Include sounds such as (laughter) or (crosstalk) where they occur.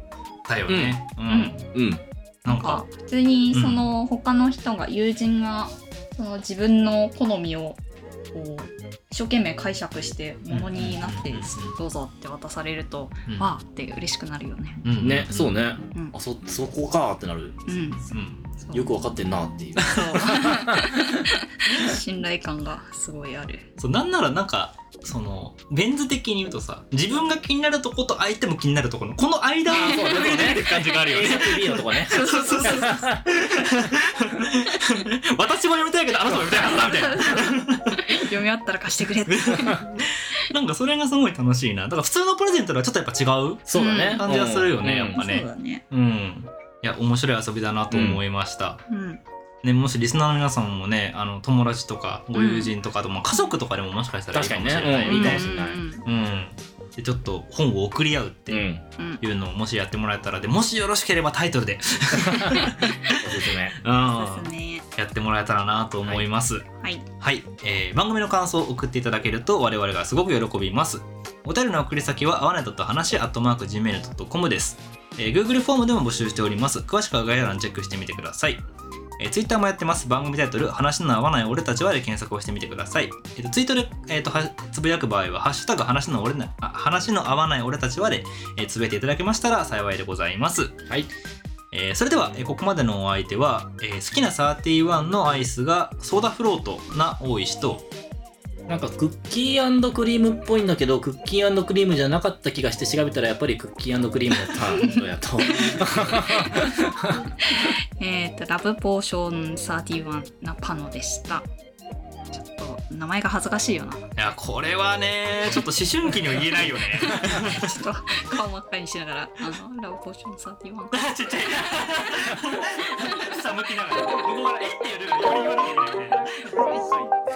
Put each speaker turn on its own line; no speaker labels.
たよねうん、
うん
なん
か
か
普通にその他の人が、友人がその自分の好みをこう一生懸命解釈してものになってどうぞって渡されると、
うん
わあって嬉しくなるよね。
うん
ねそうね
うん
あそそこかーってなる
うん、
うん
そう
よくわかってんなーっていう
そう (laughs) 信頼感がすごいある。
そうなんならなんかそのベン図的に言うとさ自分が気になるとこと相手も気になるとこのこの間を
あー (laughs) そう
埋めてる感じがあるよ
A
ね
作 B のとこね
そう
(laughs)
そうそうそう (laughs) 私も読みたいけどあなたも読みたいはずだみたいな
読み終わったら貸してくれって。
(laughs)
なんかそれがすごい楽しいなだから普通のプレゼントとはちょっとやっぱ違う
そうだね、
うん
感じはするよね
うん
やっぱね
そうだね。
うんいや面白い遊びだなと思いました、
うん。
ね、もしリスナーの皆さんもねあの友達とかご友人とかと、まあ、家族とかでももしかしたらいい
確
か
かに
もしれない、
ねうんいいかもしれない
うんうん
うん、でちょっと本を送り合うって
う
い
ん
うん
うのをもしやってもらえたらでもしよろしければタイトルで、
おすすめ
う
そ
ん、
う
や
ですね。
ってもらえたらなと思います、
はい。
はい、えー番組の感想を送っていただけると我々がすごく喜びますお便りの送り先は合わないと話アットマーク Gmail.com です、えー Google フォームでも募集しております詳しくは概要欄チェックしてみてくださいえー Twitter もやってます番組タイトル「話の合わない俺たちは」で検索をしてみてください、えーとツイートで、えーとはつぶやく場合は「ハッシュタグ話の俺なあ話の合わない俺たちはで」えーつぶやいていただけましたら幸いでございます
はい
えーそれでは、えーここまでのお相手は、えー好きな31のアイスがソーダフロートな大石と
なんかクッキークリームっぽいんだけどクッキークリームじゃなかった気がして調べたらやっぱりクッキークリーム (laughs) だったのやと
えっ、と、ラブポーション31なパノでした。ちょっと、名前が恥ずかしいよな。ちょ
いやこれはねちょっと思春期には言えないよね
っと、顔真っ赤にしながら、あの、ラブポーション31。
ちっちゃい下向きながら向こうから「えっ?」て言うより